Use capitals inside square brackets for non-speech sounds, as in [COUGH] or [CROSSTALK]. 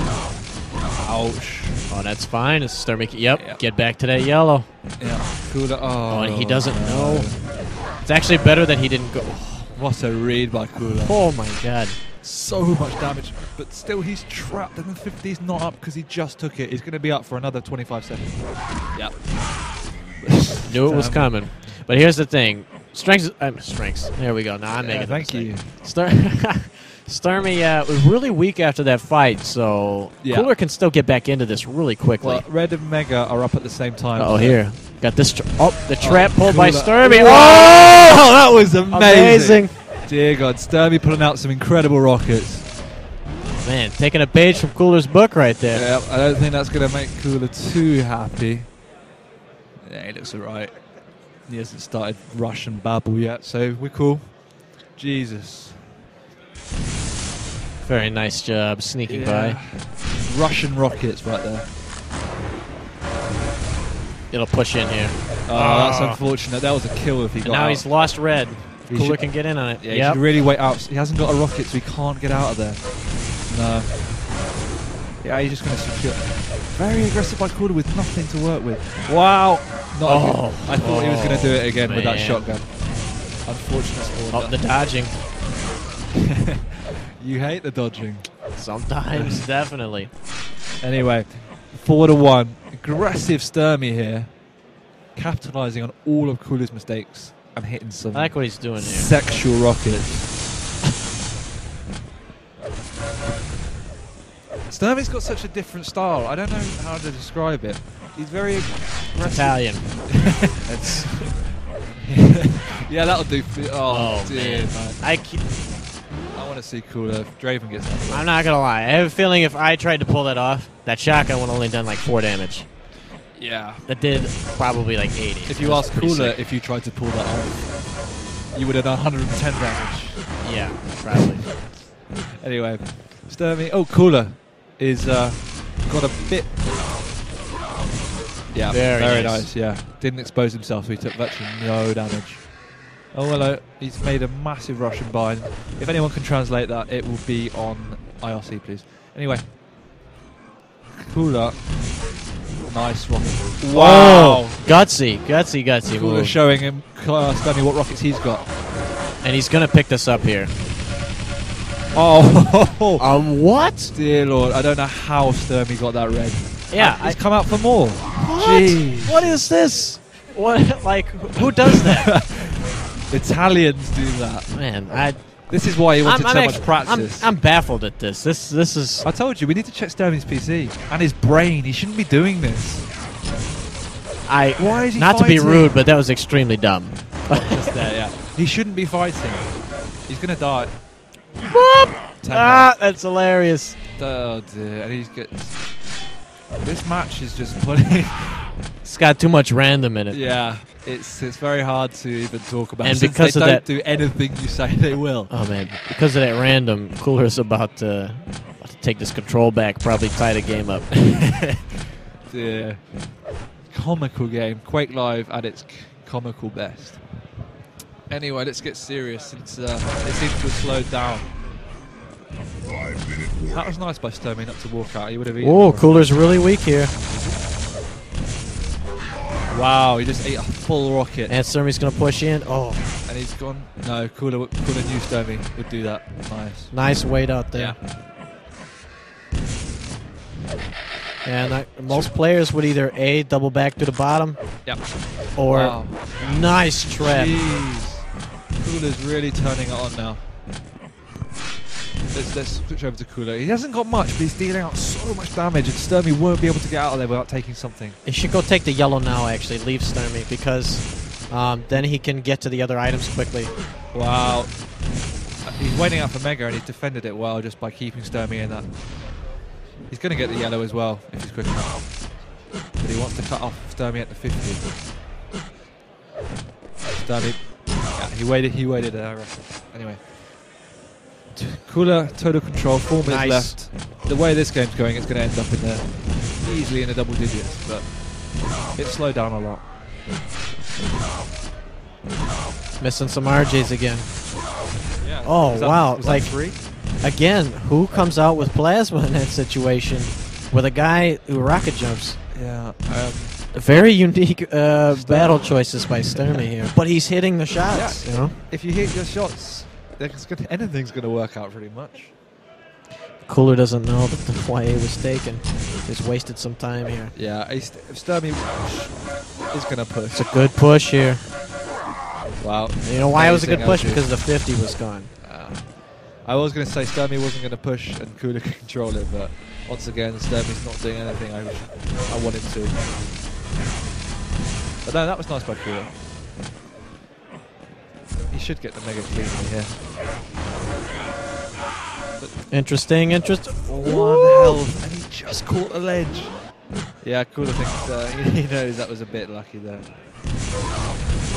Ouch. Oh, that's fine. It's Stermy. Yep. Yeah. Get back to that yellow. Yeah, cooller. Oh, Oh, and he doesn't no. know. It's actually better that he didn't go. What a read by Cooller. Oh my god. So much damage, but still he's trapped, and the 50's not up because he just took it. He's going to be up for another 25 seconds. Yep. [LAUGHS] Knew it was coming. But here's the thing. Strengths. Um, strengths. There we go. Now I'm Yeah, making. a thank you. Star- [LAUGHS] [LAUGHS] Stermy uh, was really weak after that fight, so Yeah. Cooller can still get back into this really quickly. Well, Red and Mega are up at the same time. oh, here. Got this. Oh, the trap pulled by Cooller. Stermy. Oh, Oh! that was amazing. Amazing. Dear God, Stermy putting out some incredible rockets. Man, taking a page from Cooller's book right there. Yeah, I don't think that's going to make Cooller too happy. Yeah, he looks alright. He hasn't started Russian babble yet, so we're cool. Jesus. Very nice job sneaking Yeah. Russian rockets right there. It'll push in here. Oh, that's Ah. unfortunate. That was a kill if he And got now out. he's lost red. He Cooller should- can get in on it. Yeah, he should really wait out. He hasn't got a rocket, so he can't get out of there. No. Yeah, he's just going to secure. Very aggressive by Cooller with nothing to work with. Wow. Not good- Oh. I thought he was going to do it Oh, again with that shotgun. Unfortunate spawn. Oh, the dodging. You hate the dodging. Sometimes, [LAUGHS] definitely. Anyway, four to one. Aggressive Stermy here, capitalizing on all of Cooller's mistakes and hitting some I like what he's doing here. sexual rockets. Stermy's got such a different style. I don't know how to describe it. He's very aggressive. Italian. [LAUGHS] [LAUGHS] Yeah, that'll do. For, oh, oh dear, man. I keep, want to see cooller if Draven gets that. I'm not gonna lie. I have a feeling if I tried to pull that off, that shotgun would only done like four damage. Yeah. That did probably like 80. If you ask Cooller if you tried to pull that off, you would have done 110 damage. yeah, probably. Anyway, Stermy. Oh, Cooller is uh, got a bit. Yeah, Very very, nice. nice. Yeah, didn't expose himself, so he took virtually no damage. Oh hello, he's made a massive Russian bind. If anyone can translate that, it will be on IRC, please. Anyway, Cooller, nice rocket. Whoa! Gutsy, gutsy, gutsy Cooller move. showing him uh, Stermy what rockets he's got. and he's gonna pick this up here. Oh, [LAUGHS] Um, what? dear lord! I don't know how Stermy got that red. Yeah, he's I- come out for more. What? Jeez. What is this? What? Like, who does that? [LAUGHS] Italians do that. Man, I. This is why he wanted I'm, so I'm much practice. I'm, I'm baffled at this. This, this is. I told you we need to check Sterling's PC and his brain. He shouldn't be doing this. I. Why is he Not to be rude, but that was extremely dumb. Just there, yeah. He shouldn't be fighting. He's gonna die. Ah, that's hilarious. Oh dear, and he's get. This match is just putting. It's got too much random in it. yeah, it's it's very hard to even talk about. And since because they of don't that- do anything you say they will. Oh man, because of that random, Cooller's about to, about to take this control back, probably tie the game up. [LAUGHS] dear. Comical game. Quake Live at its comical best. Anyway, let's get serious since uh, it seems to have slowed down. That was nice by Stermy not to walk out. He would have eaten. Oh, more. Cooller's really weak here. Wow, he just ate a full rocket. And Stermy's gonna push in. Oh, And he's gone. No, Cooller, Cooller knew Stermy would do that. Nice. nice weight out there. Yeah. And I, most players would either A, double back to the bottom, Yep. or Wow. nice trap. Jeez. Cooller's really turning it on now. Let's, let's switch over to Cooller. He hasn't got much, but he's dealing out so much damage, and Stermy won't be able to get out of there without taking something. He should go take the yellow now, actually, leave Stermy, because um, then he can get to the other items quickly. Wow. He's waiting out for Mega, and he's defended it well just by keeping Stermy in that. He's going to get the yellow as well if he's quick enough. But he wants to cut off Stermy at the 50. Stermy. Yeah, he waited. He waited. Uh, anyway. Cooller, total control. Four minutes Nice. left. The way this game's going, it's going to end up in the easily in the double digits, but it slowed down a lot. Missing some RJs again. Yeah. Oh, that- wow, like- three? Again, who comes out with plasma in that situation? With a guy who rocket jumps. Yeah. Um, Very unique uh, battle choices by Stermy here. But he's hitting the shots, Yeah. you know? if you hit your shots, gonna, anything's going to work out pretty much. Cooller doesn't know that the YA was taken. Just wasted some time here. Yeah, he's- Stermy is going to push. It's a good push here. Wow. You know why it was a good push? Because the 50 was gone. Uh, I was going to say Stermy wasn't going to push and Cooller [LAUGHS] could control it, but once again, Stermy's not doing anything I, I want him to. But no, that was nice by Cooller. He should get the mega clean here. Interesting, interest. One health, and he just caught a ledge. Yeah, Cooller thinks uh, he knows that was a bit lucky there.